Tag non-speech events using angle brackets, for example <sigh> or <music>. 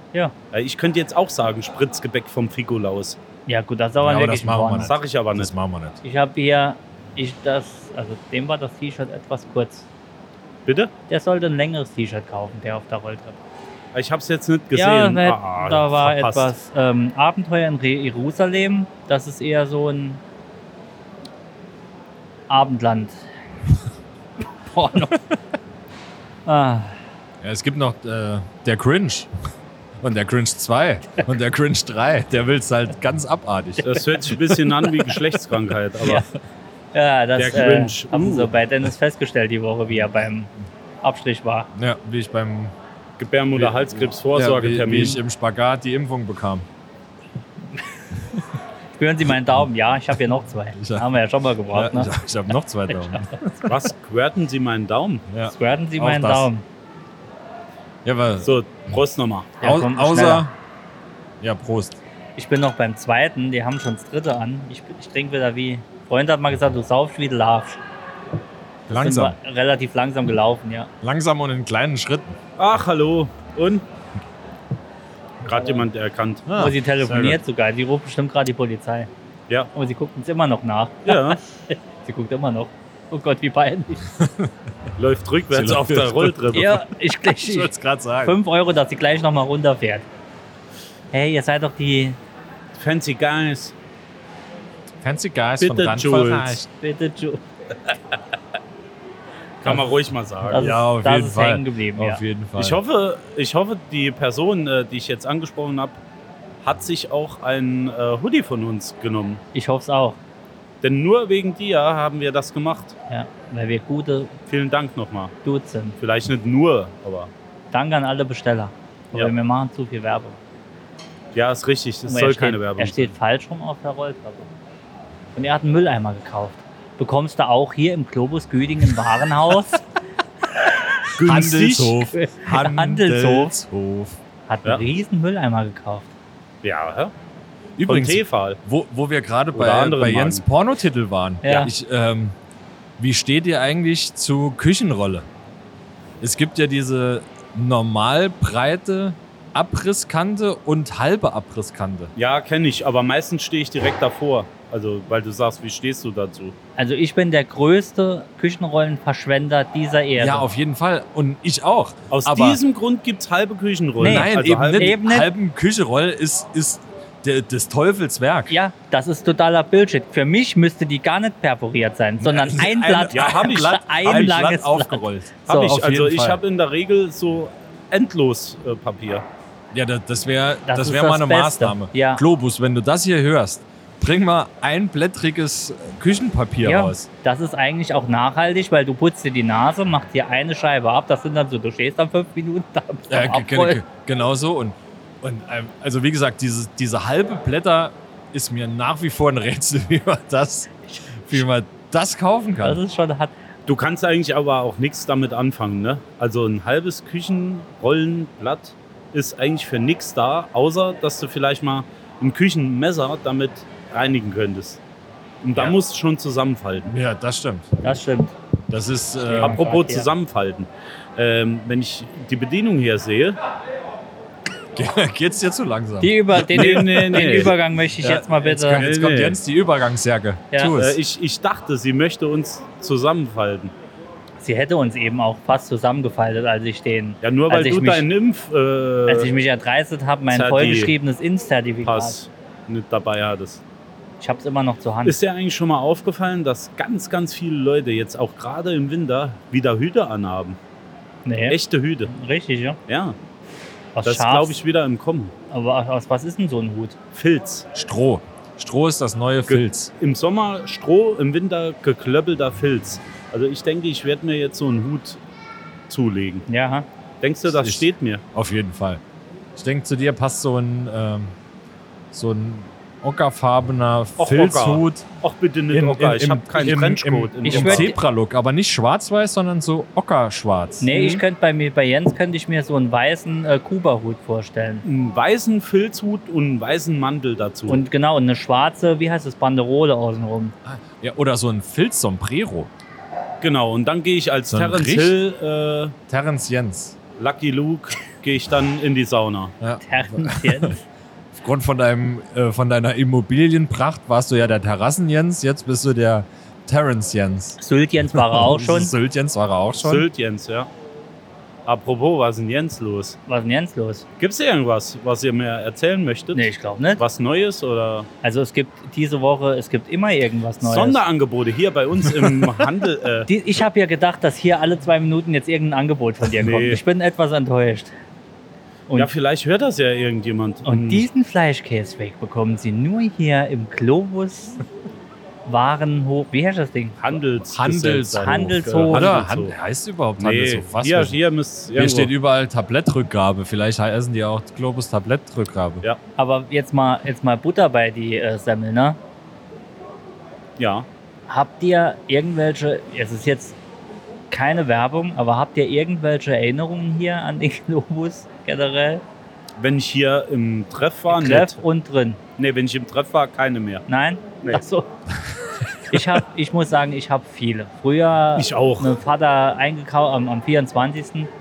Ja. Äh, Ich könnte jetzt auch sagen, Spritzgebäck vom Fikolaus. ja, gut, das ist aber Ja, aber wirklich das ein machen wir Porno. nicht. Sag ich aber das nicht. machen wir nicht. Ich habe hier, ich das, also dem war das T-Shirt etwas kurz. Bitte? Der sollte ein längeres T-Shirt kaufen, der auf der Rolltreppe. Ich habe es jetzt nicht gesehen. Ja, da, Ah, da war etwas verpasst. ähm, Abenteuer in Re- Jerusalem. Das ist eher so ein Abendland. Porno. ah, Ja, es gibt noch äh, der Cringe. Und der Cringe 2 und der Cringe 3. Der will es halt ganz abartig. Das hört sich ein bisschen <laughs> an wie Geschlechtskrankheit, aber Ja. ja, das Der äh, Grinch. haben Uh. sie bei Dennis festgestellt die Woche, wie er beim Abstrich war. Ja, wie ich beim Gebärmutter, ja, wie, wie Halskrebsvorsorgetermin. ich im Spagat die Impfung bekam. Spüren Sie meinen Daumen? Ja, ich habe hier noch zwei. Ich hab- haben wir ja schon mal Ja, gebraucht. ich ne? <laughs> ich habe noch <laughs> zwei Daumen. Was querten Sie meinen Daumen? Ja, Squirten Sie Auch meinen das. Daumen. ja aber So, Prost nochmal. Ja, au komm, außer. schneller. Ja, Prost. Ich bin noch beim zweiten, die haben schon das dritte an. Ich, ich trinke wieder wie. Freund hat mal gesagt, du saufst wie du laufst. Langsam. Sind wir relativ langsam gelaufen, ja. Langsam und in kleinen Schritten. Ach, hallo. Und? Gerade jemand erkannt. Ah, Aber sie sehr telefoniert gut. sogar. Die ruft bestimmt gerade die Polizei. Ja. Aber sie guckt uns immer noch nach. Ja, Sie guckt immer noch. Oh Gott, wie <laughs> peinlich. läuft Sie rückwärts läuft auf der rückwärts. Rolltreppe. Ja, <laughs> ich Ich gleich. wollte es gerade sagen. 5 Euro, dass sie gleich nochmal runterfährt. Hey, ihr seid doch die. Fancy Guys. Fancy Guys Bitte, von Ah, Rand Jules. verreicht. Bitte, Ju. Kann man ruhig mal sagen. Das Ja, auf das jeden ist Fall. hängen geblieben. Auf ja. jeden Fall. Ich hoffe, ich hoffe, die Person, äh, die ich jetzt angesprochen habe, hat sich auch ein äh, Hoodie von uns genommen. Ich hoffe es auch, Denn nur wegen dir haben wir das gemacht. ja, weil wir gute Vielen Dank nochmal. Dudes sind. Vielleicht nicht nur, aber Danke an alle Besteller. Aber Ja. wir machen zu viel Werbung. ja, ist richtig. Es Aber soll er steht, keine Werbung Er steht sein. falsch rum auf der Rolltreppe. Und er hat einen Mülleimer gekauft. Bekommst du auch hier im Globus Güding im <laughs> Warenhaus? günstig. Handelshof. <laughs> Handelshof. Handelshof. Hat einen Ja. riesen Mülleimer gekauft. Ja, hä? Übrigens, von Tefal. wo, wo wir gerade Oder bei, anderen bei Jens Marken. Pornotitel waren. Ja. Ich, ähm, wie steht ihr eigentlich zu Küchenrolle? Es gibt ja diese normal breite Abrisskante und halbe Abrisskante. Ja, kenne ich, aber meistens stehe ich direkt davor. Also, weil du sagst, wie stehst du dazu? Also ich bin der größte Küchenrollenverschwender dieser Erde. Ja, auf jeden Fall. Und ich auch. Aus Aber- diesem Grund gibt es halbe Küchenrollen. Nee, Nein, also eben, halbe- nicht. eben nicht. halben Küchenrolle ist, ist de, des Teufels Werk. Ja, das ist totaler Bullshit. Für mich müsste die gar nicht perforiert sein, sondern Also ein Blatt, ja, hab ich, ein, hab ich langes Blatt Blatt. aufgerollt. So, Hab ich, auf also jeden ich Fall. habe in der Regel so endlos äh, Papier. Ja, da- das wäre Das das ist wär mal das eine Beste. Maßnahme. Ja. Globus, wenn du das hier hörst, bring mal ein blättriges Küchenpapier Ja, raus. das ist eigentlich auch nachhaltig, weil du putzt dir die Nase, machst dir eine Scheibe ab, das sind dann so, du stehst dann fünf Minuten da. bist Ja, am Äh, ge- ge- Abrollen. ge- genau so. Und, und ähm, also wie gesagt, diese, diese halbe Blätter ist mir nach wie vor ein Rätsel, <laughs> wie man das, wie man das kaufen Das kann. ist schon hart. Du kannst eigentlich aber auch nichts damit anfangen, ne? Also ein halbes Küchenrollenblatt ist eigentlich für nichts da, außer dass du vielleicht mal ein Küchenmesser damit reinigen könntest. Und da Ja. musst du schon zusammenfalten. Ja, das stimmt. Das stimmt. Das ist äh, Ja. Apropos Ja. zusammenfalten. Ähm, wenn ich die Bedienung hier sehe, <laughs> ge- geht's dir zu langsam. Die über, den, Nee, nee, nee. den Übergang möchte ich Ja, jetzt mal bitte. Jetzt kommt, jetzt kommt Nee, nee. Jens die Übergangsjacke. Ja. Tu äh, es. ich, ich dachte, sie möchte uns zusammenfalten. Sie hätte uns eben auch fast zusammengefaltet, als ich den, Ja, nur Als weil ich du mich- deinen Impf äh, als ich mich erdreistet habe, mein Zerti- vollgeschriebenes Impfzertifikat. Pass nicht dabei hattest. Ich habe es immer noch zur Hand. Ist dir eigentlich schon mal aufgefallen, dass ganz, ganz viele Leute jetzt auch gerade im Winter wieder Hüte anhaben? nee. Echte Hüte. Richtig, ja. Ja, Aus das Schafs- glaube ich wieder im Kommen. Aber aus was ist denn so ein Hut? Filz. Stroh. Stroh ist das neue Ge- Filz. Im Sommer Stroh, im Winter geklöppelter Filz. Also ich denke, ich werde mir jetzt so einen Hut zulegen. Ja, ha? Denkst du, das Ich- steht mir? Auf jeden Fall. Ich denke, zu dir passt so ein, ähm, so ein ockerfarbener Och, Filzhut. Ach bitte nicht Im- Ocker, im- ich habe im- keinen im- Trenchcoat. im- in Ich Ocker. Im würd- Zebra-Look, aber nicht schwarz-weiß, sondern so ockerschwarz. Nee, Mhm. ich könnte bei mir, bei Jens könnte ich mir so einen weißen äh, Kuba-Hut vorstellen. einen weißen Filzhut und einen weißen Mantel dazu. Und genau, eine schwarze, wie heißt das, Banderole außenrum. Ja, oder so ein Filz-Sombrero. genau, und dann gehe ich als So ein Terence Richt- Hill, Terence Jens. äh, Lucky Luke, gehe ich dann in die Sauna. Ja. <laughs> Terrence Jens. Aufgrund von, deinem, äh, von deiner Immobilienpracht warst du ja der Terrassen-Jens, jetzt bist du der Terence Jens. Sylt Jens war er auch schon. Sylt Jens war er auch schon. Sylt Jens, ja. Apropos, was ist denn Jens los? Was ist denn Jens los? Gibt es irgendwas, was ihr mir erzählen möchtet? Nee, ich glaube nicht. Was Neues oder Also es gibt diese Woche, es gibt immer irgendwas Neues. Sonderangebote hier bei <laughs> uns im Handel? Äh, Die, ich habe ja gedacht, dass hier alle zwei Minuten jetzt irgendein Angebot von dir Nee. kommt. Ich bin etwas enttäuscht. Und, ja, vielleicht hört das ja irgendjemand. und diesen Fleischkäseweg bekommen Sie nur hier im Globus Warenhof. Wie heißt das Ding? Handels Handels- Handelshof. Oder? Hand, heißt überhaupt Nee, Handelshof? Was hier, für- hier, müsst, Hier steht überall Tablettrückgabe. Vielleicht heißen die auch Globus Tablettrückgabe. Ja. Aber jetzt mal, jetzt mal Butter bei die äh, Semmel, ne? Ja, Habt ihr irgendwelche, es ist jetzt keine Werbung, aber habt ihr irgendwelche Erinnerungen hier an den <laughs> Globus generell? wenn ich hier im Treff war, Treff nicht. und drin. Nee, wenn ich im Treff war, keine mehr. Nein? Nee. Ach so. Ich, hab, ich muss sagen, ich habe viele. Früher Ich auch. mit dem Vater eingekauft am, am 24.